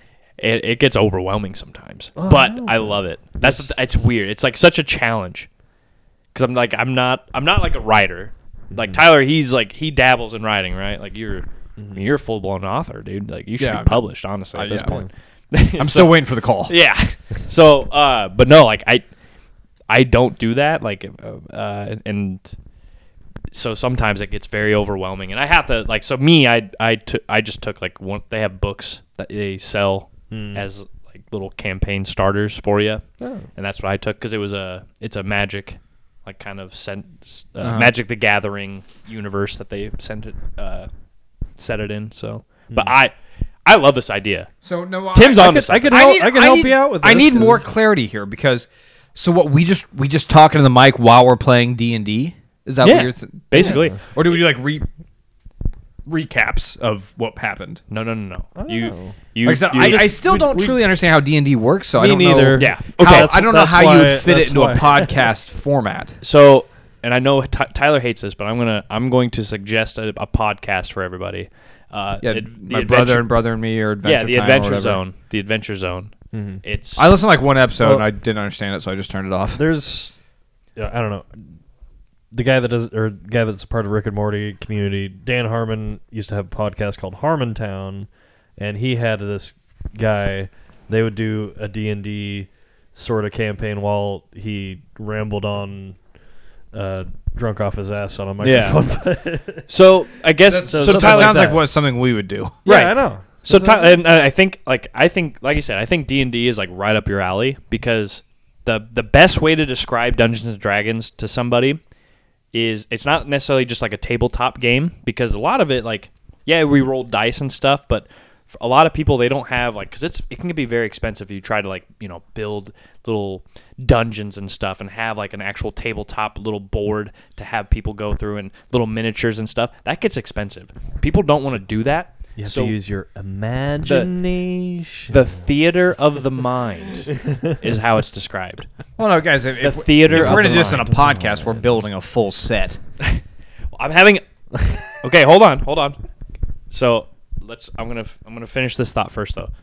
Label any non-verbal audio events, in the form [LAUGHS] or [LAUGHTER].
it, it gets overwhelming sometimes, Oh, but I love it. That's the th- it's weird. It's like such a challenge because I'm like I'm not I'm not like a writer. Like Tyler, he's like he dabbles in writing, right? Like you're you're a full blown author, dude. Like you should Yeah, I be mean- published, honestly, Uh, at this yeah. point. [LAUGHS] I'm still waiting for the call. Yeah. [LAUGHS] So, uh, but no, like I, I don't do that. Like, uh, uh, and so sometimes it gets very overwhelming, and I have to like. So me, I I took I just took like one. They have books that they sell as like little campaign starters for you, and that's what I took because it was a it's a magic. Like kind of sent uh, Magic the Gathering universe that they sent it uh, set it in. So, but I I love this idea. So no, Tim's I, on to I something. could help. I, need- can help need- you out with. I this, need 'cause- more clarity here because so what we just we just talking to the mic while we're playing D and D. Is that what you're th- basically. or do we do like re recaps of what happened? No, no, no, no. you, know. you, Like I, said, you- I, I still don't truly understand how D and D works, so I Me don't neither. know. Yeah. how- Okay. That's- I don't know that's how you why- would fit it that's into a why. [LAUGHS] podcast format. so, and I know Ty Tyler hates this, but I'm gonna, I'm going to suggest a, a podcast for everybody. Uh, Yeah, ad- the my Adventure- brother and brother and me or adventure. yeah, the Time or Adventure whatever. Zone, the Adventure Zone. It's I listened to like one episode Well- and I didn't understand it, so I just turned it off. There's, yeah, I don't know. The guy that does, or guy that's part of Rick and Morty community, Dan Harmon used to have a podcast called Harmontown, and he had this guy. They would do a D and D sort of campaign while he rambled on, uh, drunk off his ass on a Yeah. microphone. [LAUGHS] so I guess so so. something Tyler, sounds that. like what something we would do. Yeah, Right. I know. So Ty- and uh, I I think like I think like you said, I think D and D is like right up your alley because the the best way to describe Dungeons and Dragons to somebody is it's not necessarily just like a tabletop game because a lot of it like yeah we roll dice and stuff but f- a lot of people they don't have like because it's it can be very expensive if you try to like you know build little dungeons and stuff and have like an actual tabletop little board to have people go through and little miniatures and stuff that gets expensive people don't want to do that You have So- to use your imagination. the theater of the mind is how it's described. Well, no, guys, if, The if we- theater if of we're gonna the do this in a mind. podcast, we're building a full set. I'm having. Okay, hold on, hold on. So let's. I'm gonna. I'm gonna finish this thought first, though.